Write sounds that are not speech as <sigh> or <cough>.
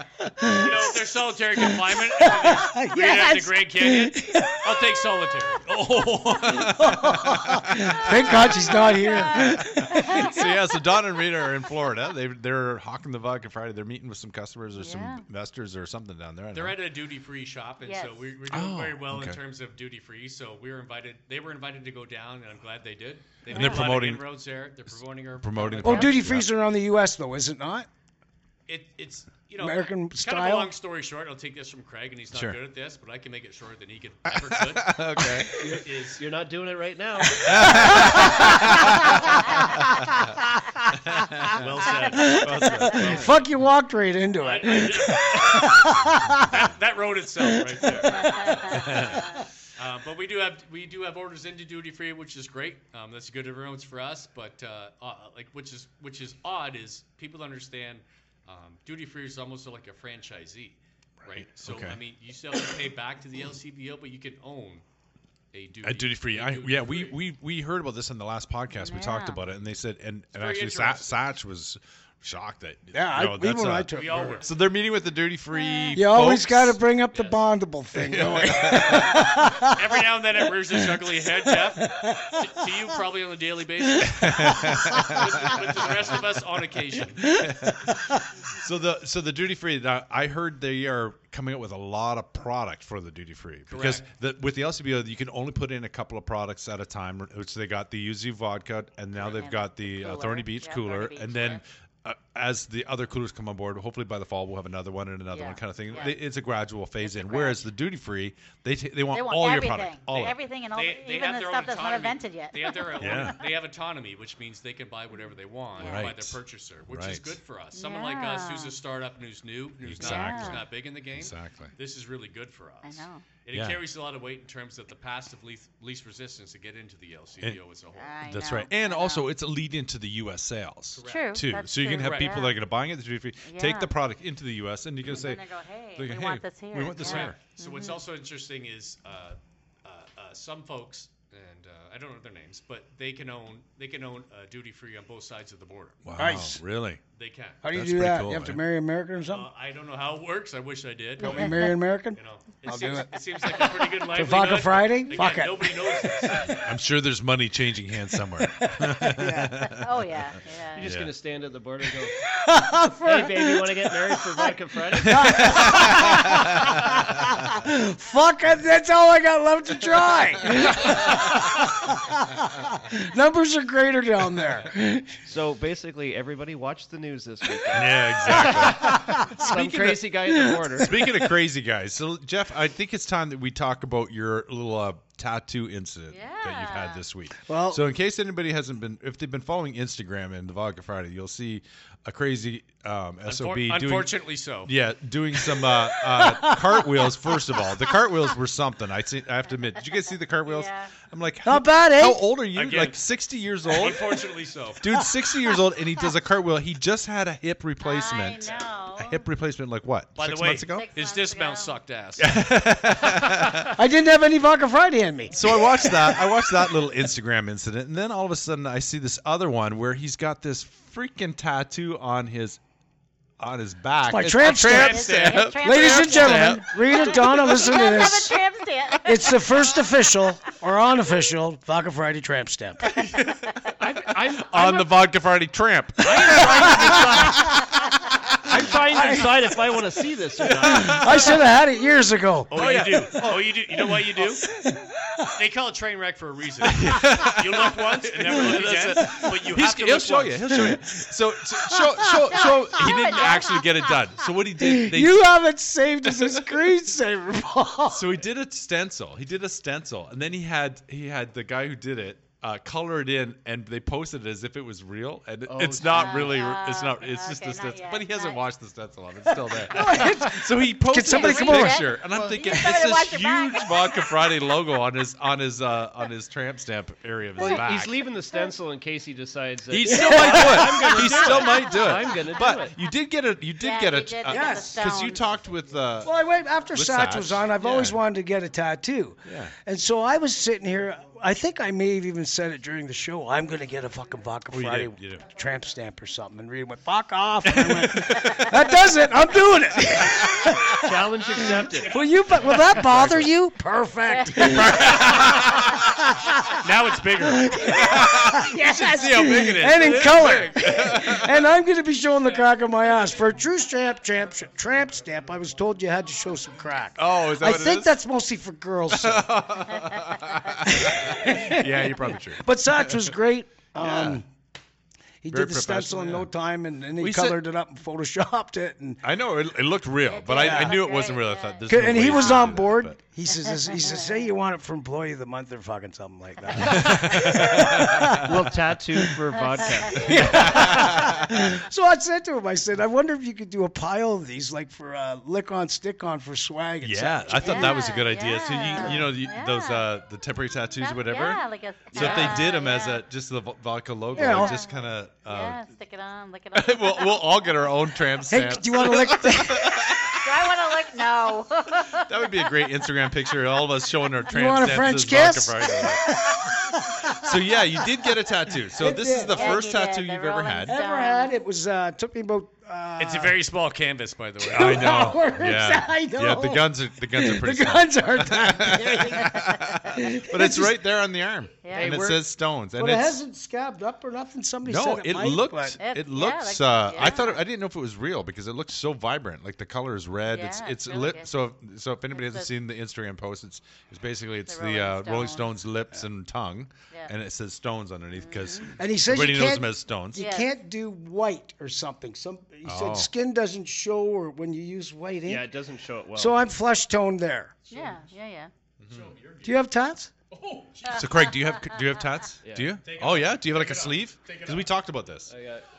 to. You know, if there's solitary confinement, if there's Rita in the Grand Canyon, I'll take solitary. <laughs> Thank God she's not here. so yeah, so Don and Rita are in Florida. They they're hawking the vodka Friday. They're meeting with some customers or Yeah. some investors or something down there. I They're know. at a duty free shop, and Yes. so we're, we're doing Oh, very well okay. in terms of duty free. So we were invited. They were invited to go down, and I'm glad they did. They And they're promoting- roads there. They're promoting our promoting the Well, Oh, duty frees are on the U.S. though, is it not? It, it's you know American kind Of style? a long story short, I'll take this from Craig, and he's not Sure. good at this, but I can make it shorter than he could <laughs> ever could. okay. Is <laughs> You're not doing it right <laughs> now. <laughs> well said. Well said. Fuck, you walked right into I- I it. just- that, that road itself, right there. Uh, but we do have we do have orders into duty free, which is great. Um, that's a good influence for us. But uh, uh, like, which is which is odd is people don't understand um, duty free is almost like a franchisee, right? So okay. I mean, you still have to pay back to the LCBO, but you can own a duty At duty free, I, duty yeah, we, free. we we heard about this on the last podcast. We talked Yeah. about it, and they said, and, and very actually, Sa- interesting. Satch was shocked that Yeah, you know, I, that's even when a- I took we all her. were. So they're meeting with the duty free. You always got to to. bring up the Yes. bondable <laughs> thing. don't we? Every now and then it rears its ugly head, Jeff. To, to you, probably on a daily basis. with, with the rest of us on occasion. So the so the duty free. now, I heard they are coming up with a lot of product for the duty free because Correct. the, with the LCBO you can only put in a couple of products at a time. Which they got the Yuzu vodka, and now they've And got the uh, cooler. Thorny Beach Yeah, cooler, Thorny and Beach, then. Uh, as the other coolers come on board, hopefully by the fall we'll have another one and another Yeah, one, kind of thing. yeah. They- It's a gradual phase a in. grad- Whereas the duty free, they t- they want They want all everything. your product, all of it. everything and all, They, they even have the their stuff own that's not autonomy. invented yet. They have their own, Yeah. they have autonomy, which means they can buy whatever they want by Right. their purchaser, which is Right. good for us. Someone like us who's Yeah. a startup and who's new, who's, Exactly. not, who's not big in the game, Exactly. this is really good for <laughs> I <laughs> us. know. And Yeah. it carries a lot of weight in terms of the passive least, least resistance to get into the LCBO as a whole. I That's know, right. And I also, know. it's a lead into the U.S. sales. Correct. true. Too. that's so you can true, have Right. people that are going to buy it at the duty free, take Yeah. the product into the U.S., and you're going to say, And then they go, hey, they go, we want "Hey, this here. we want this yeah. here. So what's Mm-hmm. also interesting is uh, uh, uh, some folks, and uh, I don't know their names, but they can own they can own uh, duty free on both sides of the border. "Wow, Nice. really? They can. How do you That's do pretty that? cool, you have to man. marry an American <laughs> or something? Uh, I don't know how it works. I wish I did. Help but, me marry an American? you know, it I'll do seems, it. seems like a pretty <laughs> good livelihood. Vodka Friday? Again, Fuck it. <laughs> Nobody knows this. I'm sure there's money changing hands somewhere. <laughs> <laughs> Oh yeah, You're yeah. just Yeah. gonna stand at the border and go, For- "Hey, baby, want to get married for Vodka Friday?" Fuck it, that's all I got left to <laughs> try. <laughs> Numbers are greater <laughs> down there. <laughs> So basically, everybody watched the news this week. yeah, exactly. Some crazy guy at the <laughs> border. Speaking of crazy guys, so Jeff, I think it's time that we talk about your little uh, tattoo incident that you've had Yeah. this week. Well- so in case anybody hasn't been, if they've been following Instagram and the Vodka Friday, you'll see a crazy um, SOB Unfor- doing unfortunately, so. <laughs> Yeah, doing some uh, uh, cartwheels. First of all, the cartwheels were something. I see, I have to admit. Did you guys see the cartwheels? Yeah. I'm like, how, Not bad, eh? how old are you? Again. Like 60 years old, Unfortunately, so. <laughs> dude. 60 years old, and he does a cartwheel. He just had a hip replacement. I know. A hip replacement, like what? By the six way- months ago. Six His months ago. dismount <laughs> sucked ass. Oh, I didn't have any vodka Friday in me. So I watched that. I watched that little Instagram incident, and then all of a sudden, I see this other one where he's got this freaking tattoo on his on his back. my It's a tramp stamp. tramp stamp. Tramp stamp. Ladies and Tramp gentlemen, Rita, Donna, listen <laughs> to Have a this. tramp stamp. <laughs> It's the first official or unofficial Vodka Friday tramp stamp. I'm, I'm, On the Vodka Friday tramp. I'm trying to decide if I want to see this or not. I should have had it years ago. Oh, you do. Oh, you do. You know what <laughs> you do? They call it train wreck for a reason. you look once and never <laughs> look again, but you have to he'll look show once. you. He'll show you. So, so show, show, show. <laughs> He show it, didn't Jeff. actually get it done. So what he <laughs> did, they, <laughs> You have it saved as a screensaver, Paul. so he did a stencil. He did a stencil, and then he had he had the guy who did it uh, color it in, and they posted it as if it was real, and it- Oh, it's not geez. really. Uh, It's not. It's just okay, a not stencil. yet, But he hasn't not- watched the stencil of it. It's still <laughs> there. so he Can posted somebody this come over? picture, and I'm thinking somebody it's this watch your back. huge <laughs> Vodka Friday logo on his on his uh, on his tramp stamp area of his back. He's leaving the stencil in case he decides that He still might do it. He still it. might do it. I'm gonna do but it. you did get a. You did Yeah, get a. he did uh, get the Yes. Because you stone. talked with. Uh, Well, I went after With Satch Satch, was on. I've always yeah. wanted to get a tattoo. Yeah. And so I was sitting here. I think I may have even said it during the show. I'm going to get a fucking Vodka you Friday did, you did. tramp stamp or something. And Rita went, fuck off. And I went, <laughs> that does it. I'm doing it. <laughs> challenge accepted. will you? But will that bother you? <laughs> Perfect. Now <laughs> it's bigger. see how big it is. And <laughs> in color. and I'm going to be showing the crack of my ass. For a true tramp, tramp, tramp stamp, I was told you had to show some crack. oh, is that I what think it is? that's mostly for girls. so. <laughs> yeah, you're <laughs> probably true. But Satch <laughs> was great. Um, He Very did the stencil in professional, no yeah. time, and then he We said- colored it up and photoshopped it, <laughs> and I know it, it looked real, but did. I, I knew it Okay, wasn't real. I yeah. thought this. and he was on board. He says, this- he says, hey, you want it for employee of the month or fucking something <laughs> like that. <laughs> <laughs> We'll tattoo for vodka. so I said to him, I said, I wonder if you could do a pile of these, like for uh, lick on, stick on for swag. And Yeah, such." I thought that was a good Yeah, idea. So you, you know the, yeah. those uh, the temporary tattoos, That- whatever. Yeah, like a, So if they did them as yeah. a just the vo- vodka logo, Yeah. it just kind of. Uh, yeah, stick it on, lick <laughs> it up. we'll, we'll all get our own tramp Hey, stamps. do you <laughs> want to lick? <laughs> Do I want to look? No. That would be a great Instagram picture. All of us showing <laughs> our tramp want a stamps French as kiss? Vodka Friday. so yeah, you did get a tattoo. So this is the Yeah, you first did. tattoo The you've ever Rolling had. Stone. <laughs> Ever had? It was uh, took me about. Uh, It's a very small canvas, by the way. I know. hours. Yeah. <laughs> I Yeah, the know. guns are the guns are the pretty. small. guns <laughs> are not big. <laughs> but it's right there on the arm, Yeah. and Hey, it we're- says stones, and But it it's hasn't scabbed up or nothing. Somebody No, said it, it, might, looked. but- It- It yeah, looks. like- uh, I yeah. thought. It, I didn't know if it was real because it looks so vibrant. Like the color is red. it's Yeah, it's it's really lip. good. So if- so if anybody It's hasn't the- seen the Instagram post, it's it's basically it's the, Rolling uh, Rolling Stones. Stones lips and tongue, <laughs> Yeah. Mm-hmm. and it says stones underneath because and he says everybody you knows can't, them as stones. you Yes. can't do white or something. Some he Oh. said skin doesn't show or when you use white ink. Yeah, it doesn't show it well. so I'm flesh toned there. yeah, yeah, yeah. Do you have tats? So Craig, do you have do you have tats? Yeah. Do you? Oh yeah. Do you have like a sleeve? Because we talked about this. I got